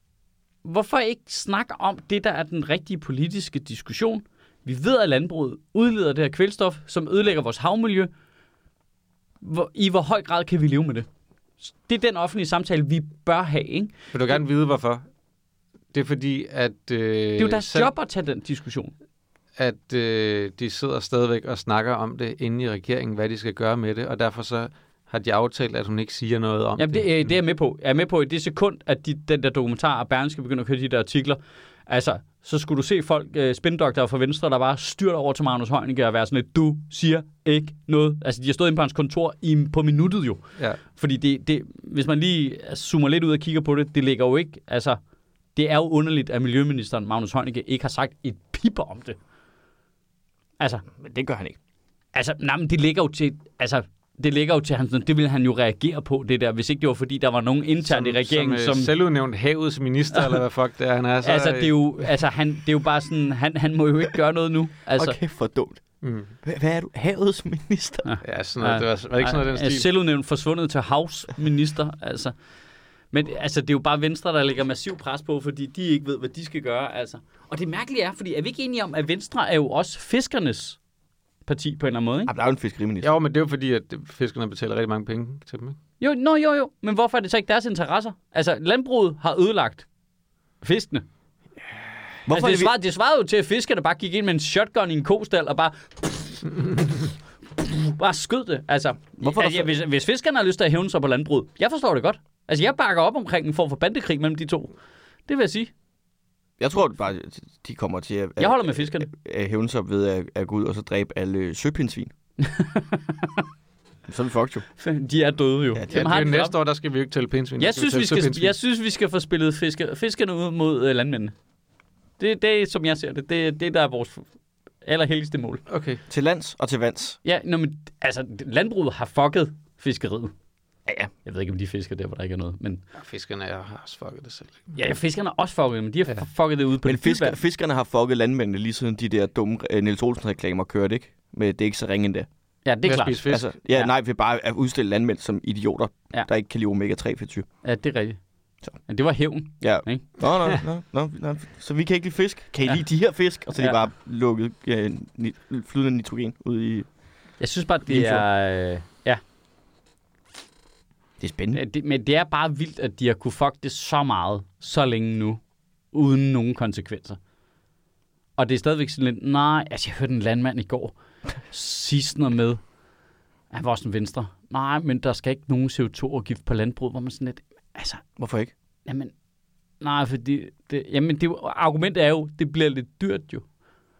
hvorfor ikke snakke om det, der er den rigtige politiske diskussion? Vi ved, at landbruget udleder det her kvælstof, som ødelægger vores havmiljø. Hvor, I hvor høj grad kan vi leve med det? Det er den offentlige samtale, vi bør have, ikke? Vil du gerne vide, hvorfor? Det er fordi, at... Øh, Det er jo deres job at tage den diskussion. at øh, de sidder stadigvæk og snakker om det inde i regeringen, hvad de skal gøre med det, og derfor så har de aftalt, at hun ikke siger noget om Jamen, det. det, øh, det er jeg med på. Jeg er med på, at i det sekund, at de, den der dokumentar og Berlingske begynder at køre de der artikler, altså, så skulle du se folk, øh, spindoktorer fra Venstre, der bare styrter over til Magnus Heunicke og være sådan lidt, du siger ikke noget. Altså, de har stået inde på hans kontor i, på minuttet jo. Ja. Fordi det, det, hvis man lige altså, zoomer lidt ud og kigger på det, det ligger jo ikke, altså, det er jo underligt, at Miljøministeren Magnus Heunicke ikke har sagt et piper om det. Altså, Men det gør han ikke. Altså, nej, men det ligger jo til... Altså, det ligger jo til hans... Det ville han jo reagere på, det der, hvis ikke det var, fordi der var nogen internt i regeringen, som, som... øh, som selvudnævnt havets minister, eller hvad fuck det er, han er. Så, altså, det er jo, altså han, det er jo bare sådan... Han, han må jo ikke gøre noget nu. Altså, Altså, okay, for dumt. Mm, Hva- Hvad er du? Havets minister? ja, sådan noget, det var, var det ikke sådan noget, den altså, stil? Selvudnævnt forsvundet til havsminister, altså. Men altså, det er jo bare Venstre, der lægger massiv pres på, fordi de ikke ved, hvad de skal gøre. Altså. Og det mærkelige er, fordi er vi ikke enige om, at Venstre er jo også fiskernes parti på en eller anden måde, ikke? Jamen, der er jo en fiskeriminister. Jo, men det er jo fordi, at fiskerne betaler rigtig mange penge til dem, ikke? Jo, no, jo, jo. Men hvorfor er det så ikke deres interesser? Altså, landbruget har ødelagt fiskene. Hvorfor altså, det, svarede, det svarede jo til, at fiskerne bare gik ind med en shotgun i en kostal og bare... bare skød det. Altså, Hvorfor Hvorfor er der altså så- hvis, hvis fiskerne har lyst til at hævne sig på landbruget, jeg forstår det godt. Altså, jeg bakker op omkring en form for bandekrig mellem de to. Det vil jeg sige. Jeg tror bare, at de kommer til at, Jeg holder med fiskerne. at hævne sig ved at, at gå ud og så dræbe alle søpindsvin. så er vi fucked jo. De er døde jo. Ja, Dem det Ja, det de er jo op. næste år, der skal vi jo ikke tælle pindsvin. der Jeg synes, tælle vi skal, søpindsvin. jeg synes, vi skal få spillet fiske, fiskerne ud mod øh, landmændene. Det, det er, som jeg ser det, det, er- det der er vores allerhelligste mål. Okay. Til lands og til vands. Ja, nå, men, altså, landbruget har fucket fiskeriet. Ja, ja. Jeg ved ikke, om de fisker der, hvor der ikke er noget. Men Ja, Fiskerne jeg har også fucket det selv. ikke? ja, fiskerne har også fucket det, men de har ja. fucket det ude på Men det dybe fisker, vand. fiskerne har fucket landmændene lige siden de der dumme uh, Niels Olsen-reklamer kørte, ikke? Men det er ikke så ringe endda. Ja, det Ved er at klart. spise fisk. Altså, ja, Ja. ja, nej, vi bare at udstille landmænd som idioter, Ja. ja. der ikke kan lide omega-3-fedtyr. Ja, det er rigtigt. Så. Men det var hævn. Ja. Ikke? Nå, nå, nå, nå, nå, så vi kan ikke lide fisk. Kan I Ja. ja. lide de her fisk? Og så er de Ja. bare lukket ja, ni, flydende nitrogen ud i... Jeg synes bare, det Lige er... øh, Ja, Det er spændende. Øh, det, men det er bare vildt, at de har kunne fuck det så meget, så længe nu, uden nogen konsekvenser. Og det er stadigvæk sådan lidt, nej, altså jeg hørte en landmand i går sige sådan noget med, han var også en venstre, nej, men der skal ikke nogen CO2-afgift på landbruget, hvor man sådan lidt, altså, Hvorfor ikke? Jamen, nej, fordi... Det, jamen, det, er jo- argumentet er jo, det bliver lidt dyrt jo.